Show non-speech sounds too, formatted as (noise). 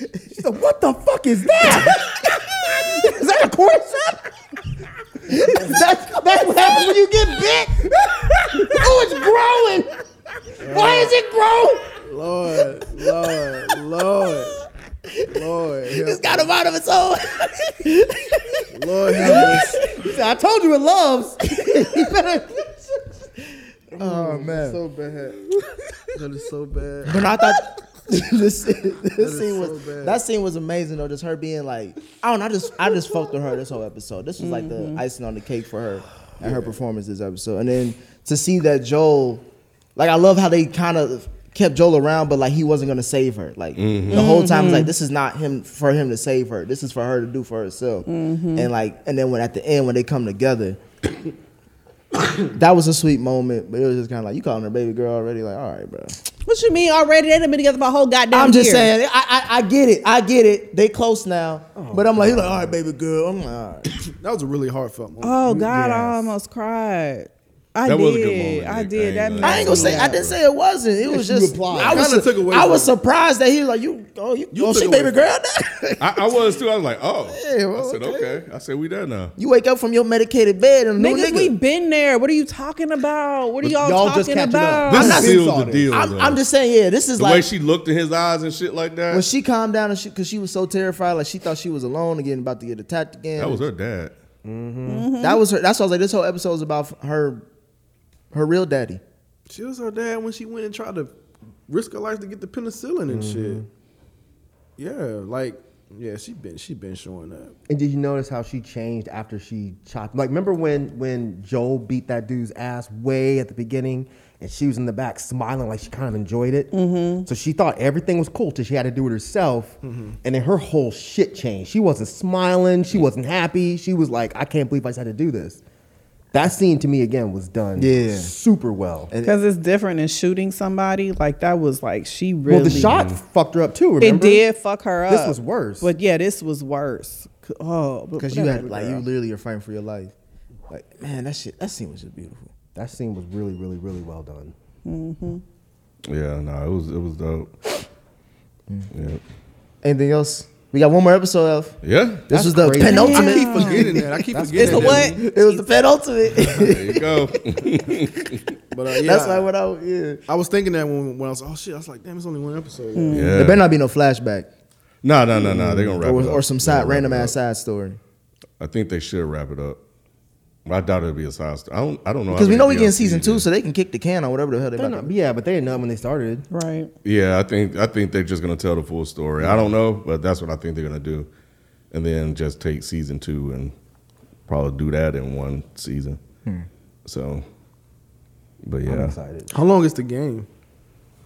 She said, "What the fuck is that? (laughs) is that a cordyceps? that's that's what happens when you get bit. oh, it's growing. Why is it growing? Lord, Lord, Lord, Lord, help, Got him out of its own." Lord help us. He said, I told you it loves. You better- Oh man, so bad. That is so bad. But I thought (laughs) this, this scene so was bad. that scene was amazing though. Just her being like, I don't. know, I just I just fucked with her this whole episode. This was like the icing on the cake for her and her performance this episode. And then to see that Joel, like I love how they kind of kept Joel around, but like he wasn't gonna save her. Like the whole time, it's like this is not him for him to save her. This is for her to do for herself. And like and then when at the end when they come together. (coughs) That was a sweet moment, but it was just kind of like you calling her baby girl already. Like, all right, bro. What you mean already? They done been together my whole goddamn I'm just year. saying. I, I I get it. I get it. They close now. but I'm like, he's like, all right, baby girl. I'm like, all right. That was a really heartfelt moment. Oh God, I Yes. almost cried. I That did. was a good moment, I Nick. I ain't did. that gonna- made I ain't gonna me say. I laugh. didn't say it wasn't. It (laughs) was just. applied. I was. Kinda su- took away I from was it. surprised that he was like, you. Oh, you. You oh, took she away baby from girl. now? (laughs) I, I was too. I was like, oh. Yeah, well, I said okay. okay. I said we there now. you wake up from your medicated bed and a new Niggas, nigga. we been there. What are you talking about? What are y'all, y'all just talking catching up. about? This not- sealed the deal. I'm, though. I'm just saying. Yeah, this is the way like she looked in his eyes and shit like that. when she calmed down and she because she was so terrified. Like she thought she was alone again, about to get attacked again. that was her dad. That was her. That's why I was like, this whole episode is about her. Her real daddy. She was her dad when she went and tried to risk her life to get the penicillin and shit. Yeah, like yeah, she been she been showing up. And did you notice how she changed after she chopped? Like, remember when when Joel beat that dude's ass way at the beginning, and she was in the back smiling like she kind of enjoyed it. Mm-hmm. So she thought everything was cool till she had to do it herself, Mm-hmm. and then her whole shit changed. She wasn't smiling. She wasn't happy. She was like, I can't believe I just had to do this. That scene to me again was done Yeah. super well. Because it's different than shooting somebody. Like that was like she really. Well, the shot fucked her up too. Remember? It did fuck her up. This was worse. But yeah, this was worse. C- Oh, but Because you whatever, had like you girl. literally are fighting for your life. Like man, that shit, that scene was just beautiful. That scene was really, really, really well done. Yeah, no, it was it was dope. Mm. Yeah. Anything else? We got one more episode of. Yeah. This was the crazy. penultimate. I keep forgetting that. I keep forgetting It's the that. what? (laughs) It was the penultimate. (laughs) There (laughs) you go. But uh, yeah, That's like what I. was- Yeah. Oh, I was thinking that when when I was oh shit, I was like, damn, it's only one episode. There better yeah. not be no flashback No, no, no, no. They're gonna wrap or, it up. or some They're side gonna wrap random it up. ass side story. I think they should wrap it up. I doubt it'll be a side story. I don't. I don't know. how Because we many know we getting DLCs season two, is. so they can kick the can on whatever the hell they They're about. not- to- yeah, but they didn't know it when they started. right. Yeah, I think I think they're just gonna tell the full story. I don't know, but that's what I think they're gonna do, and then just take season two and probably do that in one season. So, but I'm yeah, excited. How long is the game?